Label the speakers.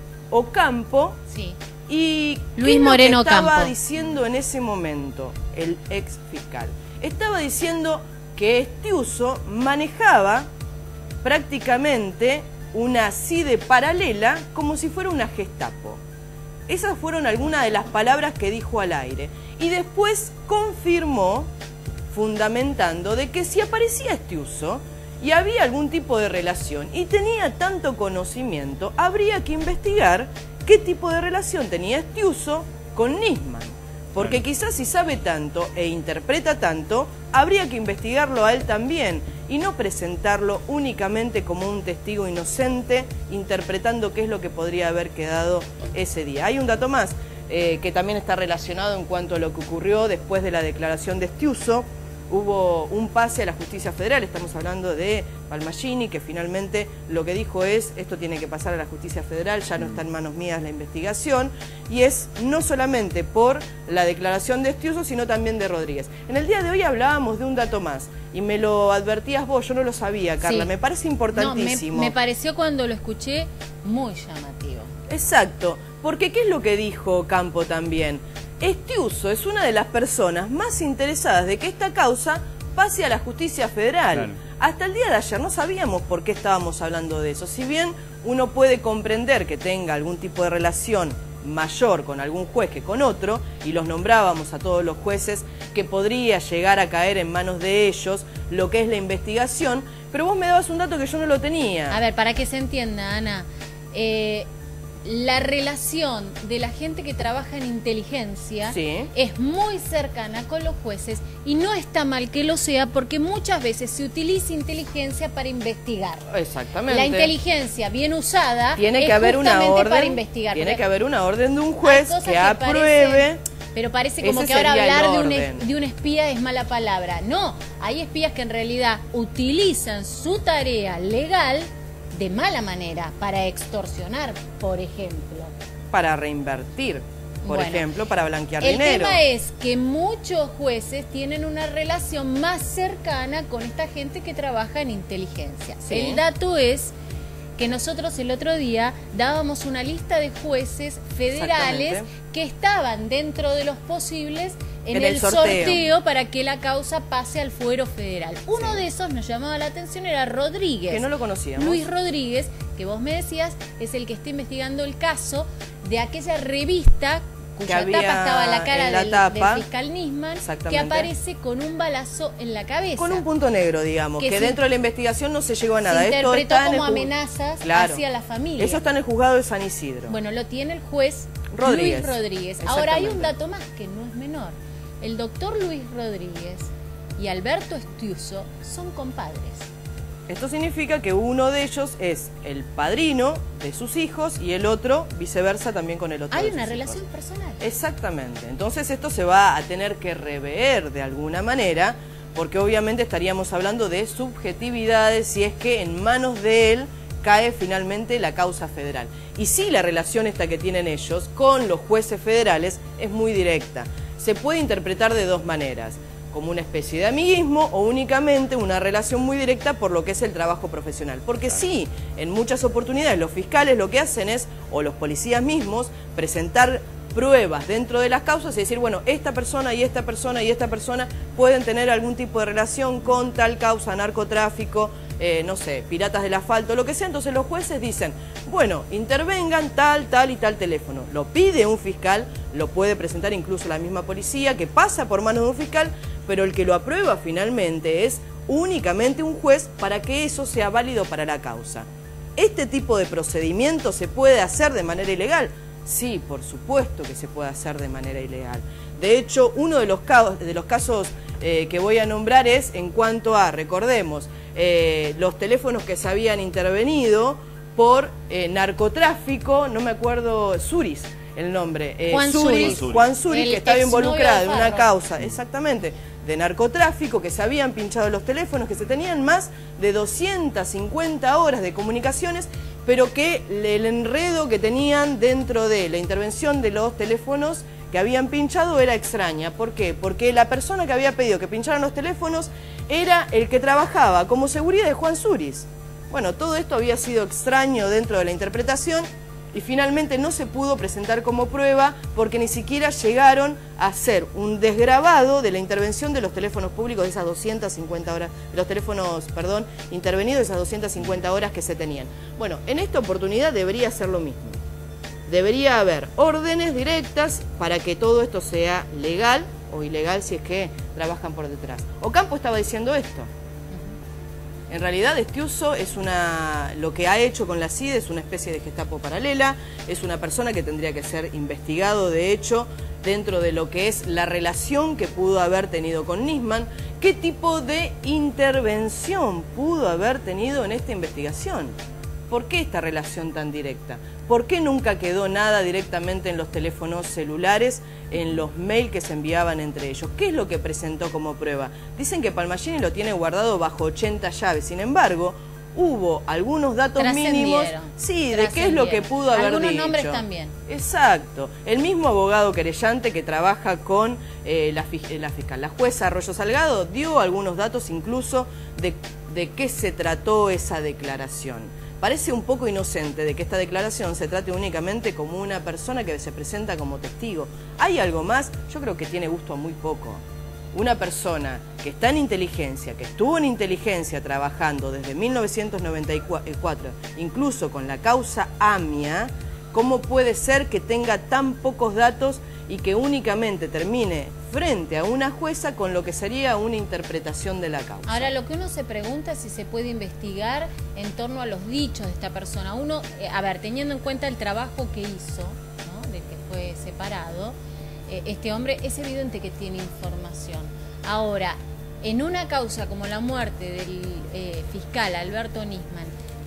Speaker 1: Ocampo,
Speaker 2: Sí.
Speaker 1: y
Speaker 2: Luis
Speaker 1: ¿qué es lo
Speaker 2: Moreno
Speaker 1: que estaba
Speaker 2: Ocampo.
Speaker 1: diciendo en ese momento el ex fiscal. Estaba diciendo que Estiuso manejaba prácticamente una CIDE paralela como si fuera una Gestapo. Esas fueron algunas de las palabras que dijo al aire. Y después confirmó, fundamentando, de que si aparecía Estiuso y había algún tipo de relación y tenía tanto conocimiento, habría que investigar qué tipo de relación tenía Estiuso con Nisman. Porque quizás si sabe tanto e interpreta tanto, habría que investigarlo a él también y no presentarlo únicamente como un testigo inocente interpretando qué es lo que podría haber quedado ese día. Hay un dato más eh, que también está relacionado en cuanto a lo que ocurrió después de la declaración de Estiuso. Hubo un pase a la justicia federal, estamos hablando de Palmagini, que finalmente lo que dijo es, esto tiene que pasar a la justicia federal, ya no está en manos mías la investigación, y es no solamente por la declaración de Estiuso, sino también de Rodríguez. En el día de hoy hablábamos de un dato más, y me lo advertías vos, yo no lo sabía, Carla,
Speaker 2: Sí.
Speaker 1: me parece
Speaker 2: No, me,
Speaker 1: importantísimo.
Speaker 2: me pareció cuando lo escuché muy llamativo.
Speaker 1: Exacto, porque ¿qué es lo que dijo Campo también? Estiuso es una de las personas más interesadas de que esta causa pase a la justicia federal.
Speaker 3: Claro.
Speaker 1: Hasta el día de ayer no sabíamos por qué estábamos hablando de eso. Si bien uno puede comprender que tenga algún tipo de relación mayor con algún juez que con otro, y los nombrábamos a todos los jueces, que podría llegar a caer en manos de ellos lo que es la investigación, pero vos me dabas un dato que yo no lo tenía.
Speaker 2: A ver, para que se entienda, Ana, eh, la relación de la gente que trabaja en inteligencia
Speaker 1: Sí.
Speaker 2: es muy cercana con los jueces y no está mal que lo sea porque muchas veces se utiliza inteligencia para investigar.
Speaker 1: Exactamente.
Speaker 2: La inteligencia bien usada
Speaker 1: tiene
Speaker 2: es
Speaker 1: que haber una orden
Speaker 2: para investigar.
Speaker 1: tiene que haber una orden de un juez que, apruebe
Speaker 2: parecen- pero parece como
Speaker 1: Ese
Speaker 2: que ahora hablar de un, de un espía es mala palabra. No, hay espías que en realidad utilizan su tarea legal de mala manera para extorsionar, por ejemplo.
Speaker 1: para reinvertir por
Speaker 2: Bueno,
Speaker 1: ejemplo para blanquear
Speaker 2: El
Speaker 1: dinero
Speaker 2: tema es que muchos jueces tienen una relación más cercana con esta gente que trabaja en inteligencia.
Speaker 1: Sí.
Speaker 2: El dato es que nosotros el otro día dábamos una lista de jueces federales que estaban dentro de los posibles en,
Speaker 1: En
Speaker 2: el,
Speaker 1: el
Speaker 2: sorteo.
Speaker 1: sorteo.
Speaker 2: para que la causa pase al fuero federal. Uno
Speaker 1: Sí.
Speaker 2: de esos nos llamaba la atención era Rodríguez.
Speaker 1: que no lo conocíamos
Speaker 2: Luis Rodríguez, que vos me decías, es el que está investigando el caso de aquella revista cuya tapa estaba la cara
Speaker 1: la
Speaker 2: del,
Speaker 1: tapa,
Speaker 2: del fiscal Nisman, que aparece con un balazo en la cabeza.
Speaker 1: con un punto negro digamos
Speaker 2: Que
Speaker 1: dentro de la investigación no se llegó a
Speaker 2: Se
Speaker 1: nada Esto
Speaker 2: interpretó
Speaker 1: está en el
Speaker 2: como amenazas
Speaker 1: Claro.
Speaker 2: hacia la familia.
Speaker 1: eso está en el juzgado de San Isidro
Speaker 2: Bueno, lo tiene el juez
Speaker 1: Rodríguez.
Speaker 2: Luis Rodríguez. Ahora hay un dato más que no es menor. El doctor Luis Rodríguez y Alberto Estiuso son compadres.
Speaker 1: esto significa que uno de ellos es el padrino de sus hijos y el otro viceversa también con el otro
Speaker 2: Hay
Speaker 1: de
Speaker 2: una relación
Speaker 1: hijos.
Speaker 2: personal.
Speaker 1: Exactamente. Entonces esto se va a tener que rever de alguna manera, porque obviamente estaríamos hablando de subjetividades si es que en manos de él cae finalmente la causa federal. Y sí, la relación esta que tienen ellos con los jueces federales es muy directa. Se puede interpretar de dos maneras, como una especie de amiguismo o únicamente una relación muy directa por lo que es el trabajo profesional. Porque sí, en muchas oportunidades los fiscales lo que hacen es, o los policías mismos, presentar pruebas dentro de las causas y decir, bueno, esta persona y esta persona y esta persona pueden tener algún tipo de relación con tal causa, narcotráfico, eh, no sé, piratas del asfalto, lo que sea. Entonces los jueces dicen, bueno, intervengan tal, tal y tal teléfono. Lo pide un fiscal, lo puede presentar incluso la misma policía, que pasa por manos de un fiscal, pero el que lo aprueba finalmente es únicamente un juez para que eso sea válido para la causa. ¿Este tipo de procedimiento se puede hacer de manera ilegal? Sí, por supuesto que se puede hacer de manera ilegal. De hecho, uno de los, casos, de los casos eh, que voy a nombrar es en cuanto a, recordemos, eh, los teléfonos que se habían intervenido por eh, narcotráfico, no me acuerdo, Suris, el nombre.
Speaker 2: Juan
Speaker 1: Suris, Juan Suris, que estaba involucrado en una causa, exactamente, de narcotráfico, que se habían pinchado los teléfonos, que se tenían más de 250 horas de comunicaciones, pero que el enredo que tenían dentro de la intervención de los teléfonos que habían pinchado era extraña. ¿Por qué? Porque la persona que había pedido que pincharan los teléfonos era el que trabajaba como seguridad de Juan Suris. Bueno, todo esto había sido extraño dentro de la interpretación y finalmente no se pudo presentar como prueba porque ni siquiera llegaron a hacer un desgrabado de la intervención de los teléfonos públicos de esas 250 horas, los teléfonos, perdón, intervenidos de esas 250 horas que se tenían. Bueno, en esta oportunidad debería ser lo mismo. Debería haber órdenes directas para que todo esto sea legal o ilegal si es que trabajan por detrás. Ocampo estaba diciendo esto. En realidad Estiuso es una, lo que ha hecho con la CIDE es una especie de gestapo paralela, es una persona que tendría que ser investigado de hecho dentro de lo que es la relación que pudo haber tenido con Nisman, qué tipo de intervención pudo haber tenido en esta investigación. ¿Por qué esta relación tan directa? ¿Por qué nunca quedó nada directamente en los teléfonos celulares, en los mails que se enviaban entre ellos? ¿Qué es lo que presentó como prueba? Dicen que Palmagini lo tiene guardado bajo 80 llaves, sin embargo, hubo algunos datos mínimos, sí, de qué es lo que pudo haber
Speaker 2: Algunos nombres también.
Speaker 1: Exacto. El mismo abogado querellante que trabaja con eh, la, la, fiscal, la jueza Arroyo Salgado, dio algunos datos incluso de, de qué se trató esa declaración. Parece un poco inocente de que esta declaración se trate únicamente como una persona que se presenta como testigo. ¿Hay algo más? Yo creo que tiene gusto muy poco. Una persona que está en inteligencia, que estuvo en inteligencia trabajando desde 1994, incluso con la causa AMIA, ¿cómo puede ser que tenga tan pocos datos y que únicamente termine frente a una jueza con lo que sería una interpretación de la causa.
Speaker 2: Ahora, lo que uno se pregunta es si se puede investigar en torno a los dichos de esta persona. Uno, eh, a ver, teniendo en cuenta el trabajo que hizo, ¿no? de que fue separado, eh, este hombre es evidente que tiene información. Ahora, en una causa como la muerte del eh, fiscal Alberto Nisman,